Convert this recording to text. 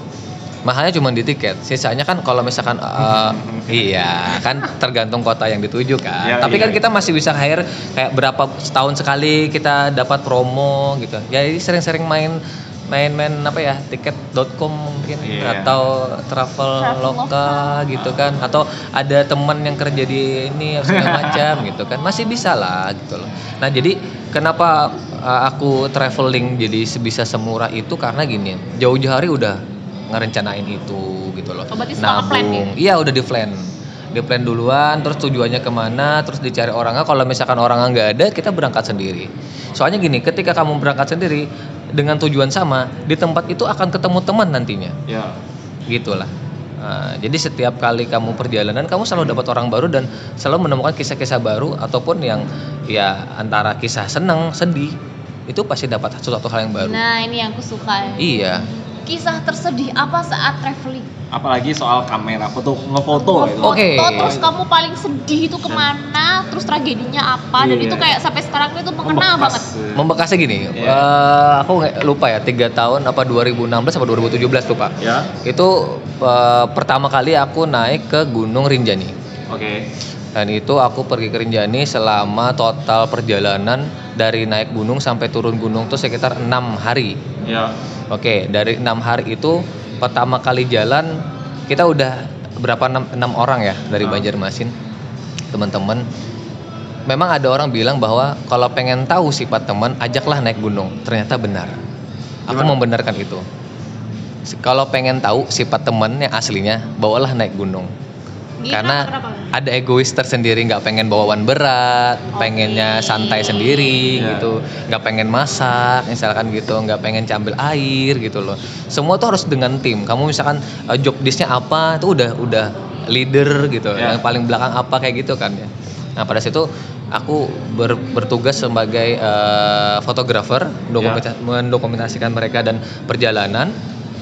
Mahalnya cuma di tiket. Sisanya kan kalau misalkan eh, iya, kan tergantung kota yang dituju kan. Ya, Tapi iya, kan iya. kita masih bisa hire kayak berapa setahun sekali kita dapat promo gitu. Ya, Jadi sering-sering main main-main apa ya tiket.com mungkin Iya. atau travel Traveloka. lokal gitu kan atau ada teman yang kerja di ini segala macam gitu kan masih bisa lah gitu loh nah jadi kenapa uh, aku traveling jadi sebisa semurah itu karena gini jauh-jauh hari udah ngerencanain itu gitu loh Oh, berarti suka nge-plan iya udah di plan di plan duluan terus tujuannya kemana terus dicari orangnya kalau misalkan orangnya nggak ada kita berangkat sendiri soalnya gini ketika kamu berangkat sendiri dengan tujuan sama di tempat itu akan ketemu teman nantinya Iya. gitulah. Nah, jadi setiap kali kamu perjalanan kamu selalu dapat orang baru dan selalu menemukan kisah-kisah baru ataupun yang ya antara kisah senang, sedih itu pasti dapat sesuatu hal yang baru. Nah ini yang aku suka. Iya. Kisah tersedih apa saat traveling? Apalagi soal kamera, foto ngefoto gitu. Foto, Oke. terus kamu paling sedih itu kemana? Terus tragedinya apa? Dan Iya. itu kayak sampai sekarang itu mengena banget. Bekas. Membekasnya gini, Iya. eh, aku nggak- lupa ya tiga tahun apa 2016 apa 2017 lupa. Ya. Itu eh, pertama kali aku naik ke Gunung Rinjani. Oke. Dan itu aku pergi ke Rinjani selama total perjalanan dari naik gunung sampai turun gunung tuh sekitar enam hari. Ya. Oke, dari enam hari itu pertama kali jalan kita udah berapa enam, enam orang ya dari Ah. Banjarmasin, teman-teman. Memang ada orang bilang bahwa kalau pengen tahu sifat teman, ajaklah naik gunung. Ternyata benar. Aku Gimana? membenarkan itu. Se- Kalau pengen tahu sifat teman yang aslinya, bawalah naik gunung. Gini, Karena kenapa, kenapa? Oh, ada egois tersendiri, nggak pengen bawaan berat, Oke. iya. pengennya santai sendiri Iya. gitu, nggak pengen masak, misalkan gitu, nggak pengen cambil air gitu loh. Semua tuh harus dengan tim. Kamu misalkan eh, job desk-nya apa, tuh udah udah leader gitu, Iya. yang paling belakang apa kayak gitu kan ya. Nah pada situ aku ber- bertugas sebagai eh, fotografer dokumenta- mendokumentasikan mereka dan perjalanan